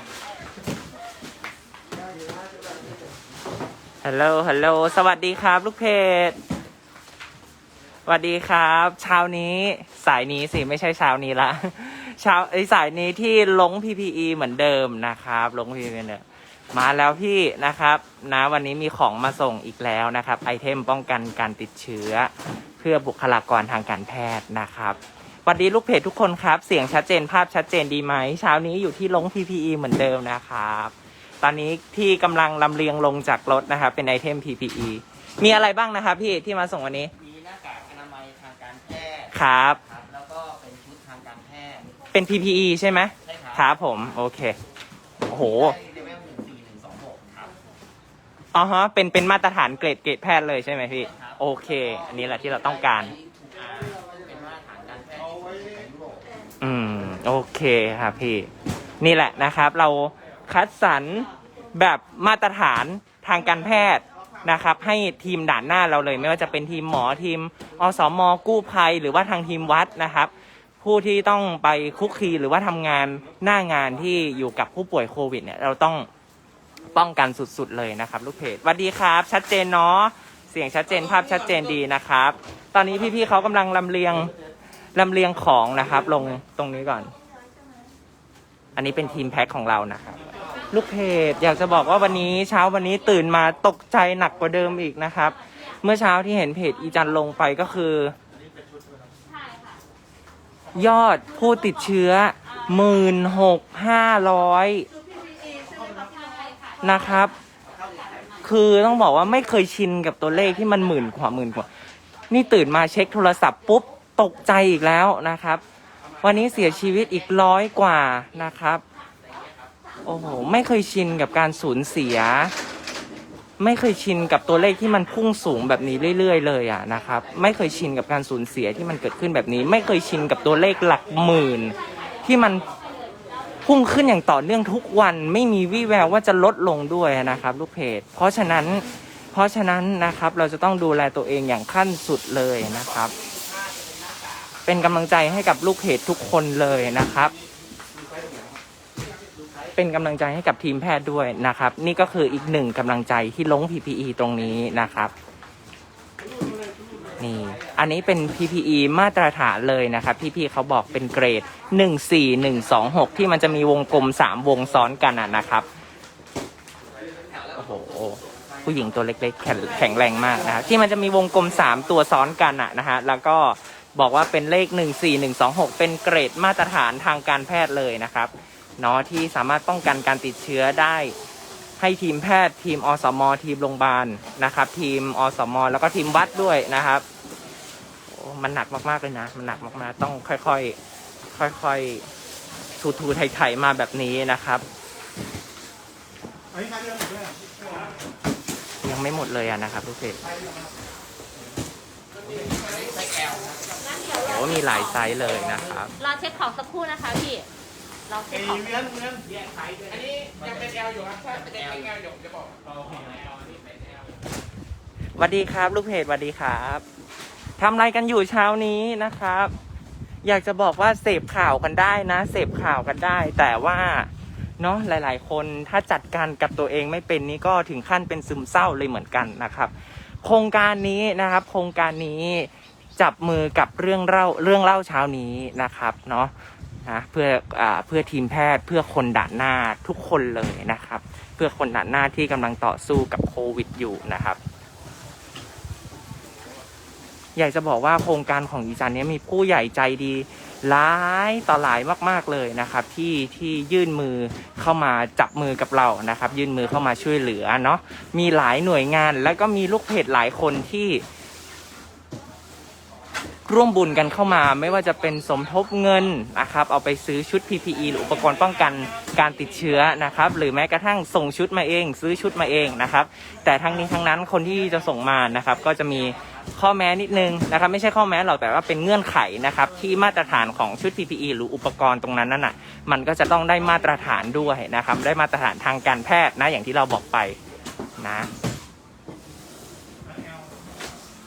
ฮัลโหล ฮัลโหล สวัสดีครับ ลูกเพจ สวัสดีครับ เช้านี้สายนี้สิ ไม่ใช่เช้านี้ละ เช้าไอสายนี้ที่ลง PPE เหมือนเดิมนะครับ ลง PPE เหมือนเดิมมาแล้วพี่นะครับนะวันนี้มีของมาส่งอีกแล้วนะครับ ไอเทมป้องกันการติดเชื้อ เพื่อบุคลากรทางการแพทย์นะครับสวัสดีลูกเพจทุกคนครับ เสียงชัดเจนภาพชัดเจนดีไหมเช้านี้อยู่ที่ลง PPE เหมือนเดิมนะครับ ตอนนี้ที่กำลังลำเลียงลงจากรถนะครับ เป็นไอเทม PPE มีอะไรบ้างนะครับพี่ที่มาส่งวันนี้ มีหน้ากากอนามัยทางการแพทย์ครับ ครับ แล้วก็เป็นชุดทางการแพทย์เป็น PPE ใช่ไหมใช่ครัครับผมโอเคโอ้โหเลเวลหนึ่งสี่หนึ่งสองหกครับ อ๋อฮะเป็นเป็นมาตรฐานเกรดเกรดแพทย์เลยใช่ไหมพี่ครับโอเค อันนี้แหละที่เราต้องการอ่าเป็นมาตรฐานการแพทย์ของยุโรปอืมโอเคครับพี่ นี่แหละนะครับ เรา คัดสรรแบบมาตรฐานทางการแพทย์นะครับ ให้ทีมด่านหน้าเราเลย ไม่ว่าจะเป็นทีมหมอทีมอสมกู้ภัย หรือว่าทางทีมวัดนะครับ ผู้ที่ต้องไปคุกคีหรือว่าทำงานหน้างานที่อยู่กับผู้ป่วยโควิดเนี่ยเราต้องป้องกันสุดๆเลยนะครับ ลูกเพจสวัสดีครับ ชัดเจนเนาะเสียงชัดเจนภาพชัดเจนดีนะครับ ตอนนี้พี่ๆเขากำลังลำเลียงลำเลียงของนะครับ ลงตรงนี้ก่อน อันนี้เป็นทีมแพ็คของเรานะครับ ลูกเพจอยากจะบอกว่าวันนี้เช้าวันนี้ตื่นมาตกใจหนักกว่าเดิมอีกนะครับ เมื่อเช้าที่เห็นเพจอีจันลงไปก็คือ ยอดผู้ติดเชื้อหมื่นหกห้าร้อยนะครับ คือต้องบอกว่าไม่เคยชินกับตัวเลขที่มันหมื่นกว่าหมื่นกว่า นี่ตื่นมาเช็คโทรศัพท์ปุ๊บตกใจอีกแล้วนะครับ วันนี้เสียชีวิตอีกร้อยกว่านะครับ โอ้โห ไม่เคยชินกับการสูญเสีย ไม่เคยชินกับตัวเลขที่มันพุ่งสูงแบบนี้เรื่อย ๆ เลยอะนะครับ ไม่เคยชินกับการสูญเสียที่มันเกิดขึ้นแบบนี้ ไม่เคยชินกับตัวเลขหลักหมื่น ที่มันพุ่งขึ้นอย่างต่อเนื่องทุกวันไม่มีวี่แววว่าจะลดลงด้วยนะครับลูกเพจ เพราะฉะนั้น เพราะฉะนั้นนะครับเราจะต้องดูแลตัวเองอย่างขั้นสุดเลยนะครับ เป็นกำลังใจให้กับลูกเพจทุกคนเลยนะครับ เป็นกำลังใจให้กับทีมแพทย์ด้วยนะครับ นี่ก็คืออีกหนึ่งกำลังใจที่ลง PPE ตรงนี้นะครับนี่อันนี้เป็น PPE มาตรฐานเลยนะครับ พี่ๆเขาบอกเป็นเกรด 14126 ที่มันจะมีวงกลม 3 วงซ้อนกันอะนะครับโอ้โหผู้หญิงตัวเล็กๆ แข็งแรงมากนะที่มันจะมีวงกลม 3 ตัวซ้อนกันอะนะฮะแล้วก็บอกว่าเป็นเลข 14126 เป็นเกรดมาตรฐานทางการแพทย์เลยนะครับ เนาะที่สามารถป้องกันการติดเชื้อได้ให้ทีมแพทย์ทีมอสม ทีมโรงพยาบาลนะครับ ทีมอสม แล้วก็ทีมวัดด้วยนะครับมันหนักมากๆเลยนะ มันหนักมากๆ ต้องค่อยๆ ค่อยๆทูๆไถๆมาแบบนี้นะครับยังไม่หมดเลยอะนะครับทุกเพจโอ้มีหลายไซส์เลยนะครับรอเช็คของสักครู่นะคะพี่ เราเช็คของอันนี้ยังเป็นแอลอยู่ครับถ้าเป็นแอลอยู่จะบอกสวัสดีครับ ลูกเพจสวัสดีครับทำอะไรกันอยู่เช้านี้นะครับ อยากจะบอกว่าเสพข่าวกันได้นะ เสพข่าวกันได้ แต่ว่าเนาะหลาย ๆ คนถ้าจัดการกับตัวเองไม่เป็นนี่ก็ถึงขั้นเป็นซึมเศร้าเลยเหมือนกันนะครับ โครงการนี้นะครับ โครงการนี้จับมือกับเรื่องเล่าเรื่องเล่าเช้านี้นะครับ เนาะ นะเพื่ออเพื่อทีมแพทย์เพื่อคนด่านหน้าทุกคนเลยนะครับ เพื่อคนด่านหน้าที่กำลังต่อสู้กับโควิดอยู่นะครับ อยากจะบอกว่าโครงการของอีจันนี้มีผู้ใหญ่ใจดีหลายต่อหลายมาก ๆเลยนะครับ ที่ที่ยื่นมือเข้ามาจับมือกับเรานะครับ ยื่นมือเข้ามาช่วยเหลือเนาะมีหลายหน่วยงาน แล้วก็มีลูกเพจหลายคนที่ ร่วมบุญกันเข้ามา ไม่ว่าจะเป็นสมทบเงินนะครับ เอาไปซื้อชุด PPE หรืออุปกรณ์ป้องกันการติดเชื้อนะครับ หรือแม้กระทั่งส่งชุดมาเอง ซื้อชุดมาเองนะครับ แต่ทั้งนี้ทั้งนั้นคนที่จะส่งมานะครับ ก็จะมีข้อแม้นิดนึงนะครับ ไม่ใช่ข้อแม้หรอกแต่ว่าเป็นเงื่อนไขนะครับ ที่มาตรฐานของชุด PPE หรืออุปกรณ์ตรงนั้นนั่นน่ะมันก็จะต้องได้มาตรฐานด้วยนะครับ ได้มาตรฐานทางการแพทย์นะอย่างที่เราบอกไปนะ